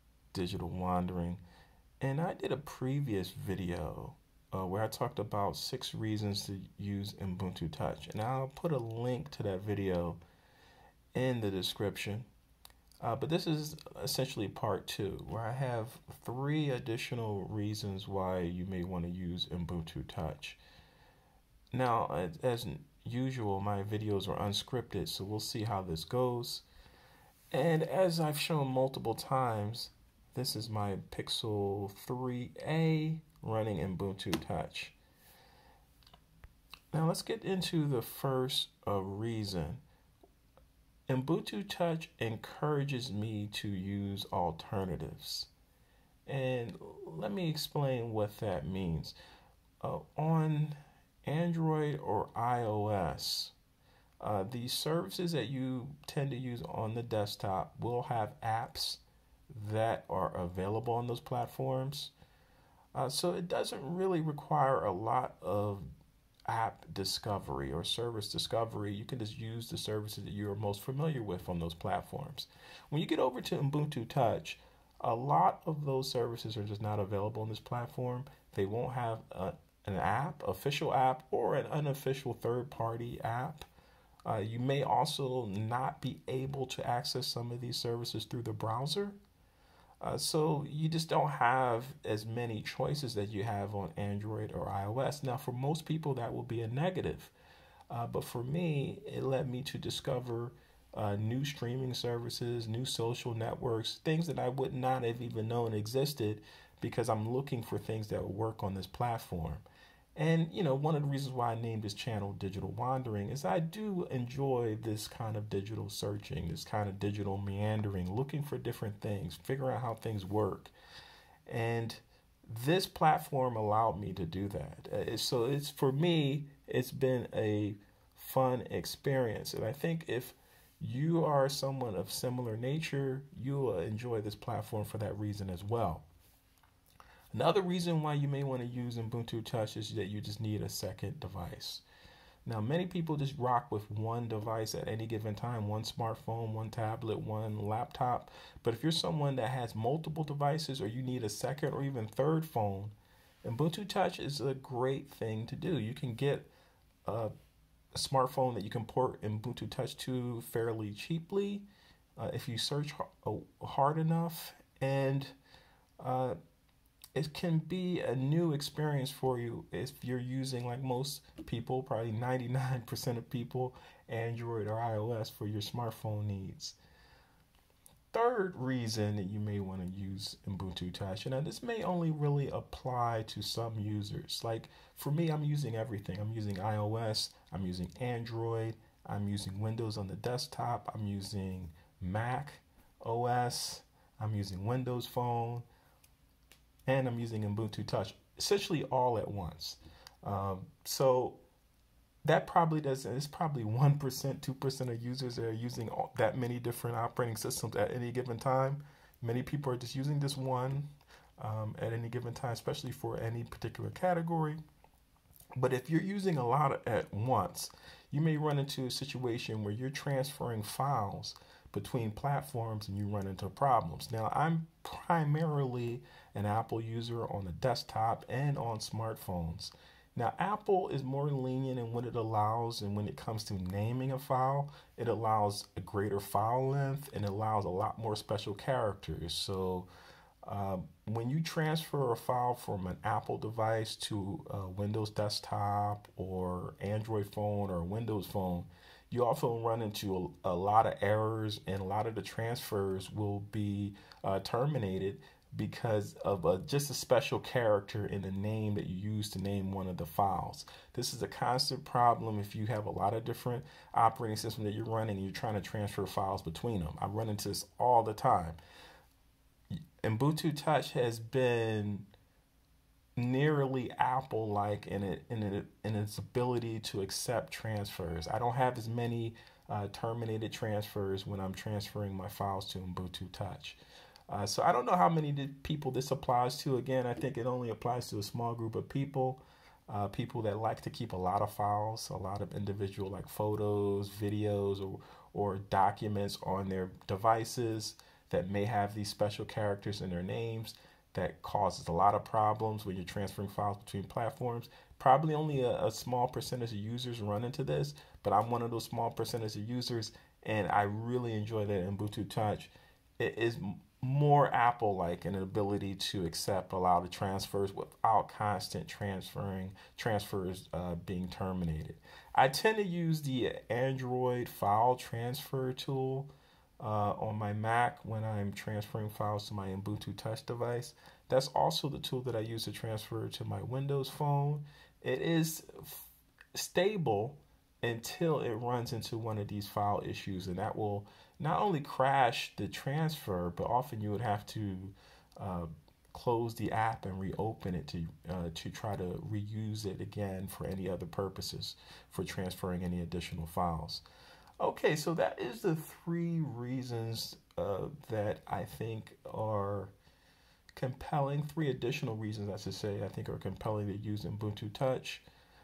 Digital Wandering. And I did a previous video uh, where I talked about six reasons to use Ubuntu Touch. And I'll put a link to that video in the description. Uh, but this is essentially part two, where I have three additional reasons why you may want to use Ubuntu Touch. Now, as usual, my videos are unscripted, so we'll see how this goes. And as I've shown multiple times, this is my Pixel 3a running Ubuntu Touch. Now let's get into the first uh, reason. Ubuntu Touch encourages me to use alternatives. And let me explain what that means. Uh, on Android or iOS, uh, the services that you tend to use on the desktop will have apps that are available on those platforms. Uh, so it doesn't really require a lot of app discovery or service discovery. You can just use the services that you're most familiar with on those platforms. When you get over to Ubuntu Touch, a lot of those services are just not available on this platform. They won't have a, an app, official app, or an unofficial third party app. Uh, you may also not be able to access some of these services through the browser. Uh, so you just don't have as many choices that you have on Android or iOS. Now, for most people, that will be a negative. Uh, but for me, it led me to discover uh, new streaming services, new social networks, things that I would not have even known existed because I'm looking for things that work on this platform. And, you know, one of the reasons why I named this channel Digital Wandering is I do enjoy this kind of digital searching, this kind of digital meandering, looking for different things, figuring out how things work. And this platform allowed me to do that. Uh, so it's for me, it's been a fun experience. And I think if you are someone of similar nature, you will enjoy this platform for that reason as well. Another reason why you may want to use Ubuntu Touch is that you just need a second device. Now, many people just rock with one device at any given time one smartphone, one tablet, one laptop. But if you're someone that has multiple devices or you need a second or even third phone, Ubuntu Touch is a great thing to do. You can get a, a smartphone that you can port Ubuntu Touch to fairly cheaply uh, if you search hard enough. And uh, it can be a new experience for you if you're using like most people probably 99% of people android or ios for your smartphone needs. Third reason that you may want to use ubuntu touch and this may only really apply to some users. Like for me i'm using everything. I'm using ios i'm using android i'm using windows on the desktop i'm using mac os i'm using windows phone and I'm using Ubuntu Touch, essentially all at once. Um, so that probably doesn't, it's probably 1%, 2% of users that are using all, that many different operating systems at any given time. Many people are just using this one um, at any given time, especially for any particular category. But if you're using a lot at once, you may run into a situation where you're transferring files between platforms and you run into problems. Now, I'm primarily an Apple user on the desktop and on smartphones. Now, Apple is more lenient in what it allows, and when it comes to naming a file, it allows a greater file length and allows a lot more special characters. So, uh, when you transfer a file from an Apple device to a Windows desktop or Android phone or Windows phone, you also run into a, a, lot of errors and a lot of the transfers will be uh, terminated because of a, just a special character in the name that you use to name one of the files. This is a constant problem if you have a lot of different operating systems that you're running and you're trying to transfer files between them. I run into this all the time. Ubuntu Touch has been nearly Apple like in it in it in its ability to accept transfers. I don't have as many uh, terminated transfers when I'm transferring my files to Ubuntu Touch. Uh, so I don't know how many people this applies to. Again, I think it only applies to a small group of people. Uh, people that like to keep a lot of files, a lot of individual like photos, videos, or or documents on their devices that may have these special characters in their names that causes a lot of problems when you're transferring files between platforms. Probably only a, a, small percentage of users run into this, but I'm one of those small percentage of users, and I really enjoy that in Ubuntu Touch. It is more Apple like an ability to accept a lot of transfers without constant transferring transfers uh, being terminated. I tend to use the Android file transfer tool uh, on my Mac when I'm transferring files to my Ubuntu Touch device. That's also the tool that I use to transfer to my Windows phone. It is stable until it runs into one of these file issues, and that will not only crash the transfer, but often you would have to uh, close the app and reopen it to uh, to try to reuse it again for any other purposes for transferring any additional files. Okay, so that is the three reasons uh, that I think are compelling. Three additional reasons, I should say, I think are compelling to use Ubuntu Touch.